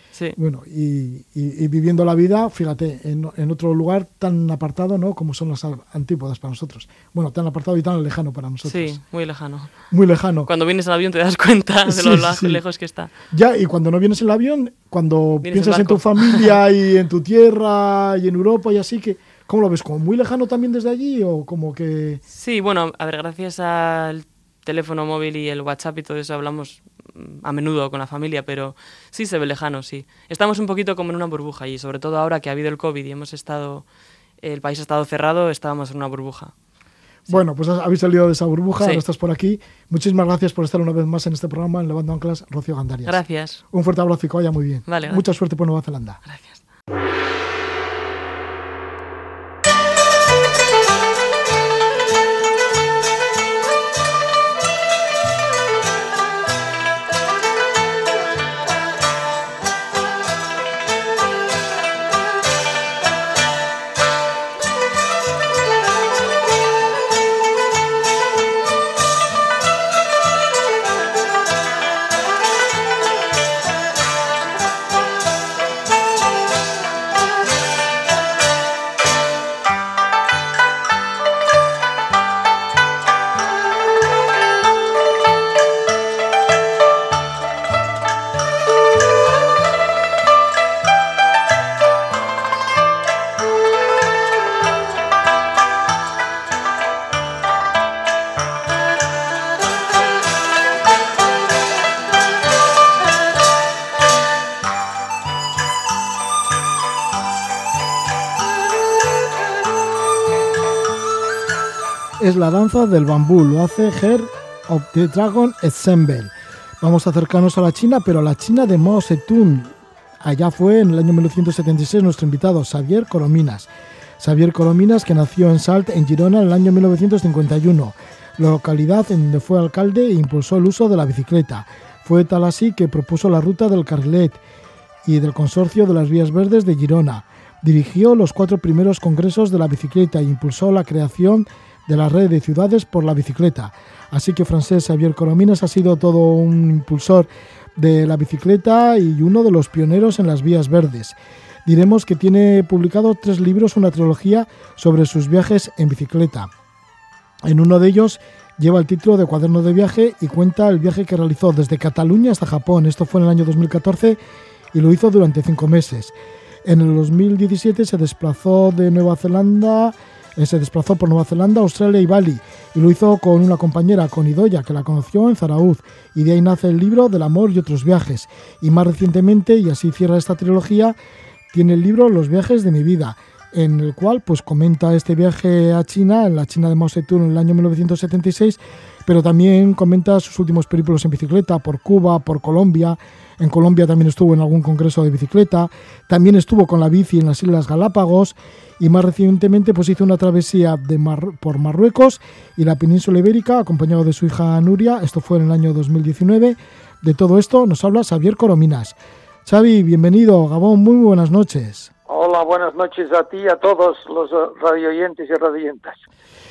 Sí. bueno, y, y- y viviendo la vida, fíjate, en, en otro lugar tan apartado, ¿no? Como son las antípodas para nosotros. Bueno, tan apartado y tan lejano para nosotros. Sí, muy lejano. Muy lejano. Cuando vienes al avión te das cuenta de Sí, lo sí, lejos que está. Ya, y cuando no vienes en el avión, cuando Vienes en piensas en tu familia y en tu tierra y en Europa y así, que ¿cómo lo ves? ¿Como muy lejano también desde allí o como que...? Sí, bueno, a ver, gracias al teléfono móvil y el WhatsApp y todo eso hablamos mm, a menudo con la familia, pero sí se ve lejano, sí. Estamos un poquito como en una burbuja y sobre todo ahora que ha habido el COVID y hemos estado, el país ha estado cerrado, estábamos en una burbuja. Bueno, pues habéis salido de esa burbuja, Sí. ahora estás por aquí. Muchísimas gracias por estar una vez más en este programa en Levando Anclas, Rocío Gandarias. Gracias. Un fuerte abrazo y que vaya muy bien. Vale. Mucha suerte por Nueva Zelanda. Gracias. La danza del bambú, lo hace Her of the Dragon Ensemble. Vamos a acercarnos a la China, pero a la China de Mao Zedong. Allá fue en el año 1976 nuestro invitado, Xavier Corominas. Xavier Corominas, que nació en Salt, en Girona, en el año 1951, localidad en donde fue alcalde e impulsó el uso de la bicicleta. Fue tal así que propuso la ruta del Carrilet y del Consorcio de las Vías Verdes de Girona. Dirigió los cuatro primeros congresos de la bicicleta e impulsó la creación de la red de ciudades por la bicicleta. Así que Francés Xavier Corominas ha sido todo un impulsor de la bicicleta y uno de los pioneros en las vías verdes. Diremos que tiene publicado tres libros, una trilogía sobre sus viajes en bicicleta. En uno de ellos lleva el título de Cuaderno de viaje y cuenta el viaje que realizó desde Cataluña hasta Japón. Esto fue en el año 2014 y lo hizo durante cinco meses. En el 2017 se desplazó de Nueva Zelanda, se desplazó por Nueva Zelanda, Australia y Bali y lo hizo con una compañera, con Idoya, que la conoció en Zarauz y de ahí nace el libro del amor y otros viajes. Y más recientemente, y así cierra esta trilogía, tiene el libro Los viajes de mi vida, en el cual pues comenta este viaje a China, en la China de Mao Zedong en el año 1976, pero también comenta sus últimos periplos en bicicleta por Cuba, por Colombia. En Colombia también estuvo en algún congreso de bicicleta, también estuvo con la bici en las Islas Galápagos y más recientemente pues hizo una travesía de Mar- por Marruecos y la península ibérica acompañado de su hija Nuria, esto fue en el año 2019. De todo esto nos habla Xavier Corominas. Xavi, bienvenido, Gabón, muy buenas noches. Hola, buenas noches a ti y a todos los eh, radioyentes y radioyentas.